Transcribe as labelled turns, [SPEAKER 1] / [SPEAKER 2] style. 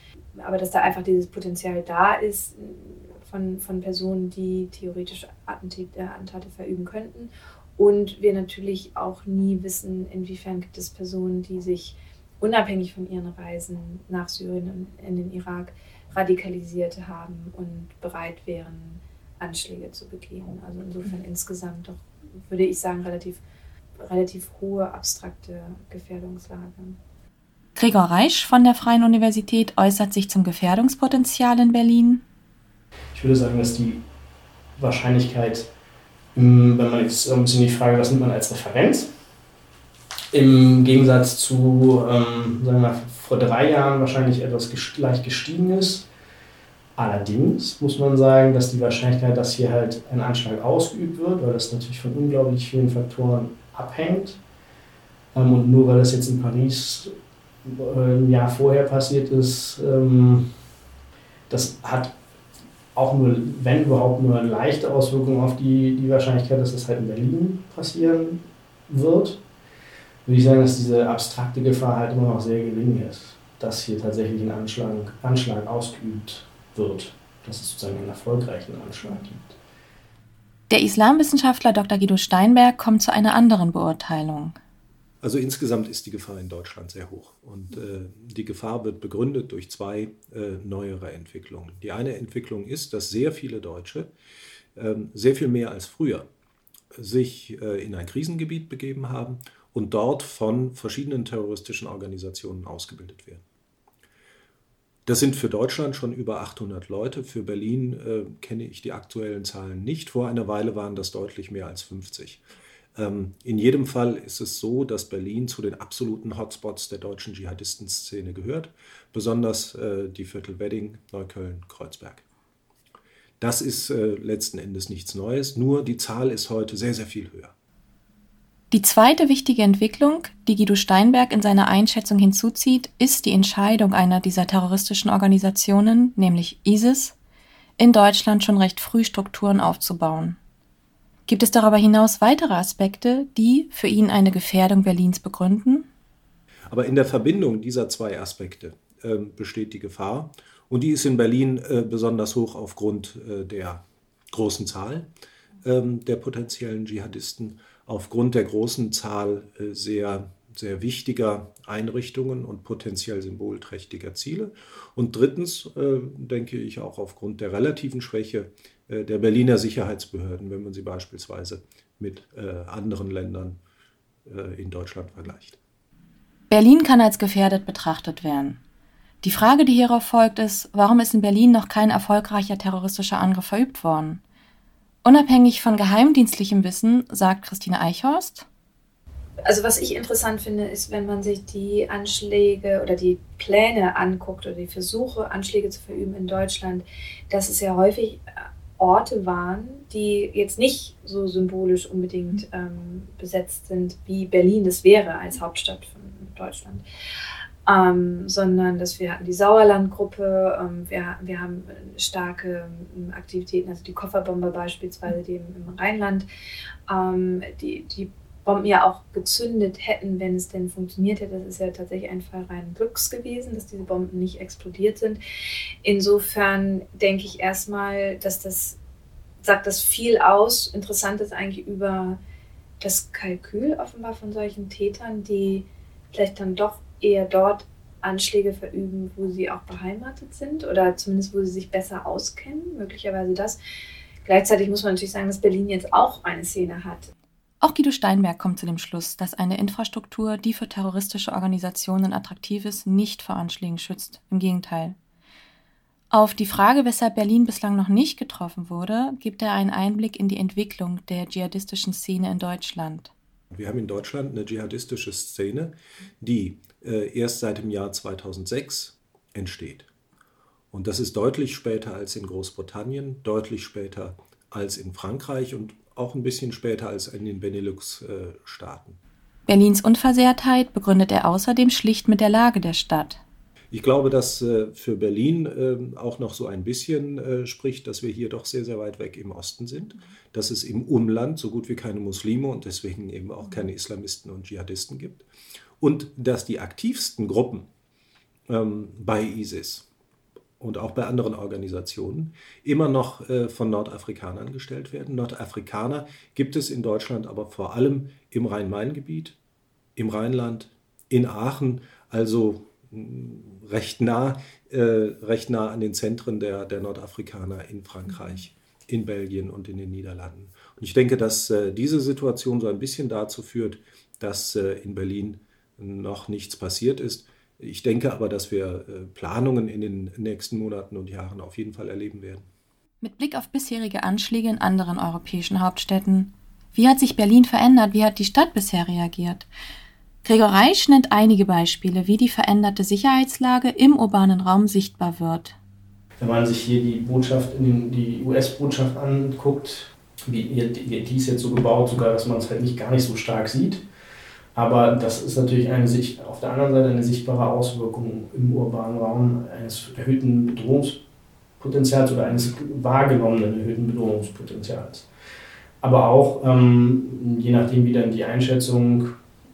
[SPEAKER 1] Aber dass da einfach dieses Potenzial da ist von, von Personen, die theoretisch Attentate, äh, Attentate verüben könnten. Und wir natürlich auch nie wissen, inwiefern gibt es Personen, die sich unabhängig von ihren Reisen nach Syrien und in den Irak radikalisiert haben und bereit wären, Anschläge zu begehen. Also insofern insgesamt doch, würde ich sagen, relativ relativ hohe abstrakte Gefährdungslage.
[SPEAKER 2] Gregor Reisch von der Freien Universität äußert sich zum Gefährdungspotenzial in Berlin.
[SPEAKER 3] Ich würde sagen, dass die Wahrscheinlichkeit, wenn man jetzt ein bisschen die Frage, was nimmt man als Referenz, im Gegensatz zu, ähm, sagen wir mal, vor drei Jahren wahrscheinlich etwas leicht gestiegen ist. Allerdings muss man sagen, dass die Wahrscheinlichkeit, dass hier halt ein Anschlag ausgeübt wird, weil das natürlich von unglaublich vielen Faktoren abhängt. Ähm, und nur weil das jetzt in Paris äh, ein Jahr vorher passiert ist, ähm, das hat auch nur, wenn überhaupt, nur eine leichte Auswirkung auf die, die Wahrscheinlichkeit, dass das halt in Berlin passieren wird würde ich sagen, dass diese abstrakte Gefahr halt immer noch sehr gering ist, dass hier tatsächlich ein Anschlag, Anschlag ausgeübt wird, dass es sozusagen einen erfolgreichen Anschlag gibt.
[SPEAKER 2] Der Islamwissenschaftler Dr. Guido Steinberg kommt zu einer anderen Beurteilung.
[SPEAKER 4] Also insgesamt ist die Gefahr in Deutschland sehr hoch. Und äh, die Gefahr wird begründet durch zwei äh, neuere Entwicklungen. Die eine Entwicklung ist, dass sehr viele Deutsche, äh, sehr viel mehr als früher, sich äh, in ein Krisengebiet begeben haben und dort von verschiedenen terroristischen Organisationen ausgebildet werden. Das sind für Deutschland schon über 800 Leute. Für Berlin äh, kenne ich die aktuellen Zahlen nicht. Vor einer Weile waren das deutlich mehr als 50. Ähm, in jedem Fall ist es so, dass Berlin zu den absoluten Hotspots der deutschen Dschihadistenszene gehört, besonders äh, die Viertel Wedding, Neukölln, Kreuzberg. Das ist äh, letzten Endes nichts Neues, nur die Zahl ist heute sehr, sehr viel höher.
[SPEAKER 2] Die zweite wichtige Entwicklung, die Guido Steinberg in seiner Einschätzung hinzuzieht, ist die Entscheidung einer dieser terroristischen Organisationen, nämlich ISIS, in Deutschland schon recht früh Strukturen aufzubauen. Gibt es darüber hinaus weitere Aspekte, die für ihn eine Gefährdung Berlins begründen?
[SPEAKER 4] Aber in der Verbindung dieser zwei Aspekte äh, besteht die Gefahr und die ist in Berlin äh, besonders hoch aufgrund äh, der großen Zahl ähm, der potenziellen Dschihadisten aufgrund der großen Zahl äh, sehr, sehr wichtiger Einrichtungen und potenziell symbolträchtiger Ziele. Und drittens äh, denke ich auch aufgrund der relativen Schwäche äh, der Berliner Sicherheitsbehörden, wenn man sie beispielsweise mit anderen Ländern in Deutschland vergleicht.
[SPEAKER 2] Berlin kann als gefährdet betrachtet werden. Die Frage, die hierauf folgt, ist, warum ist in Berlin noch kein erfolgreicher terroristischer Angriff verübt worden? Unabhängig von geheimdienstlichem Wissen, sagt Christine Eichhorst.
[SPEAKER 1] Also was ich interessant finde, ist, wenn man sich die Anschläge oder die Pläne anguckt oder die Versuche, Anschläge zu verüben in Deutschland, dass es ja häufig Orte waren, die jetzt nicht so symbolisch unbedingt ähm, besetzt sind, wie Berlin das wäre als Hauptstadt von Deutschland ähm, sondern dass wir hatten die Sauerlandgruppe, ähm, wir, wir haben starke ähm, Aktivitäten, also die Kofferbomber beispielsweise, die im, im Rheinland, ähm, die, die Bomben ja auch gezündet hätten, wenn es denn funktioniert hätte. Das ist ja tatsächlich ein Fall rein Glücks gewesen, dass diese Bomben nicht explodiert sind. Insofern denke ich erstmal, dass das sagt das viel aus. Interessant ist eigentlich über das Kalkül offenbar von solchen Tätern, die vielleicht dann doch eher dort Anschläge verüben, wo sie auch beheimatet sind oder zumindest wo sie sich besser auskennen, möglicherweise das. Gleichzeitig muss man natürlich sagen, dass Berlin jetzt auch eine Szene hat.
[SPEAKER 2] Auch Guido Steinberg kommt zu dem Schluss, dass eine Infrastruktur, die für terroristische Organisationen attraktiv ist, nicht vor Anschlägen schützt. Im Gegenteil. Auf die Frage, weshalb Berlin bislang noch nicht getroffen wurde, gibt er einen Einblick in die Entwicklung der dschihadistischen Szene in Deutschland.
[SPEAKER 4] Wir haben in Deutschland eine dschihadistische Szene, die erst seit dem Jahr 2006 entsteht. Und das ist deutlich später als in Großbritannien, deutlich später als in Frankreich und auch ein bisschen später als in den Benelux-Staaten.
[SPEAKER 2] Berlins Unversehrtheit begründet er außerdem schlicht mit der Lage der Stadt.
[SPEAKER 4] Ich glaube, dass äh, für Berlin äh, auch noch so ein bisschen äh, spricht, dass wir hier doch sehr, sehr weit weg im Osten sind, dass es im Umland so gut wie keine Muslime und deswegen eben auch keine Islamisten und Dschihadisten gibt und dass die aktivsten Gruppen ähm, bei ISIS und auch bei anderen Organisationen immer noch äh, von Nordafrikanern gestellt werden. Nordafrikaner gibt es in Deutschland aber vor allem im Rhein-Main-Gebiet, im Rheinland, in Aachen, also mh, recht nah, äh, recht nah an den Zentren der, der Nordafrikaner in Frankreich in Belgien und in den Niederlanden. Und ich denke, dass äh, diese Situation so ein bisschen dazu führt, dass äh, in Berlin noch nichts passiert ist. Ich denke aber, dass wir äh, Planungen in den nächsten Monaten und Jahren auf jeden Fall erleben werden.
[SPEAKER 2] Mit Blick auf bisherige Anschläge in anderen europäischen Hauptstädten, wie hat sich Berlin verändert? Wie hat die Stadt bisher reagiert? Gregor Reich nennt einige Beispiele, wie die veränderte Sicherheitslage im urbanen Raum sichtbar wird.
[SPEAKER 3] Wenn man sich hier die Botschaft, die US-Botschaft anguckt, wie, die ist jetzt so gebaut, sogar, dass man es halt nicht gar nicht so stark sieht. Aber das ist natürlich eine Sicht, auf der anderen Seite eine sichtbare Auswirkung im urbanen Raum eines erhöhten Bedrohungspotenzials oder eines wahrgenommenen erhöhten Bedrohungspotenzials. Aber auch, ähm, je nachdem, wie dann die Einschätzung